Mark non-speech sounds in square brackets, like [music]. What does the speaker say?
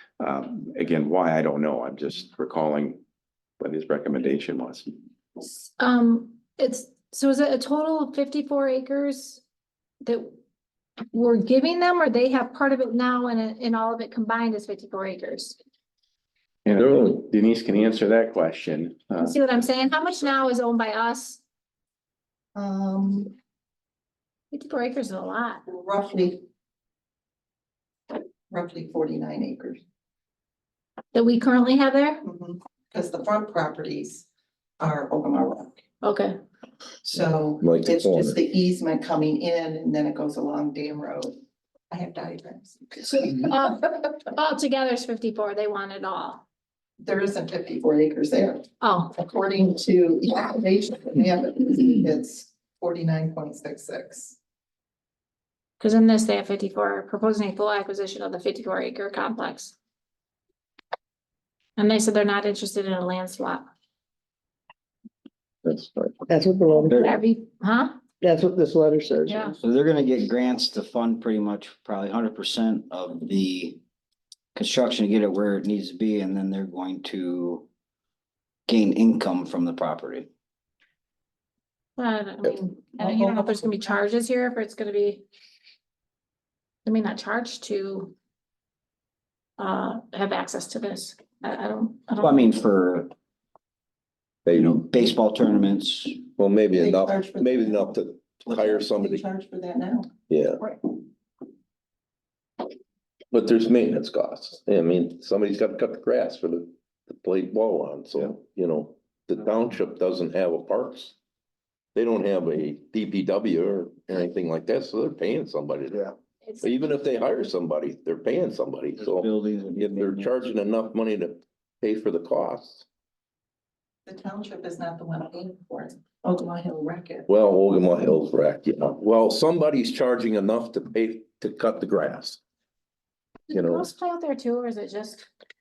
Um, again, why, I don't know. I'm just recalling what his recommendation was. Um, it's, so is it a total of fifty-four acres that we're giving them or they have part of it now and, it- and all of it combined is fifty-four acres? And Denise can answer that question. Uh, See what I'm saying? How much now is owned by us? Um, Fifty-four acres is a lot. roughly roughly forty-nine acres. That we currently have there? Mm-hmm, Because the front properties are Ogama Rock, Okay, so Like the it's corner. just the easement coming in and then it goes along Dam Road. I have diagrams. [laughs] uh, all together is fifty-four. They want it all. There isn't fifty-four acres there, Oh, according to the application, we have it, it's forty-nine point six six. because in this they have fifty-four, proposing a full acquisition of the fifty-four acre complex. And they said they're not interested in a land swap. that's right. That's what the, letter- That'd be, huh? that's what this letter says. Yeah. So they're gonna get grants to fund pretty much probably hundred percent of the construction to get it where it needs to be, and then they're going to gain income from the property. But I mean, I don't- you don't know if there's gonna be charges here, if it's gonna be. I mean, not charged to. Uh, have access to this. I, I don't, I don't. Well, I mean, for, They, you know, baseball tournaments, well, maybe They enough, charge for that. maybe enough to hire They somebody, charge for that now. yeah. But there's maintenance costs. I mean, somebody's got to cut the grass for the, the played ball on, so, you know, the township doesn't have a parks. They don't have a DPW or anything like that, so they're paying somebody. Yeah. It's- Even if they hire somebody, they're paying somebody, so buildings. and if they're charging enough money to pay for the costs, The township is not the one paying for it, Ogama Hill Record. well, Ogama Hills wreck, yeah. Well, somebody's charging enough to pay, to cut the grass. Do you know. girls play out there too, or is it just?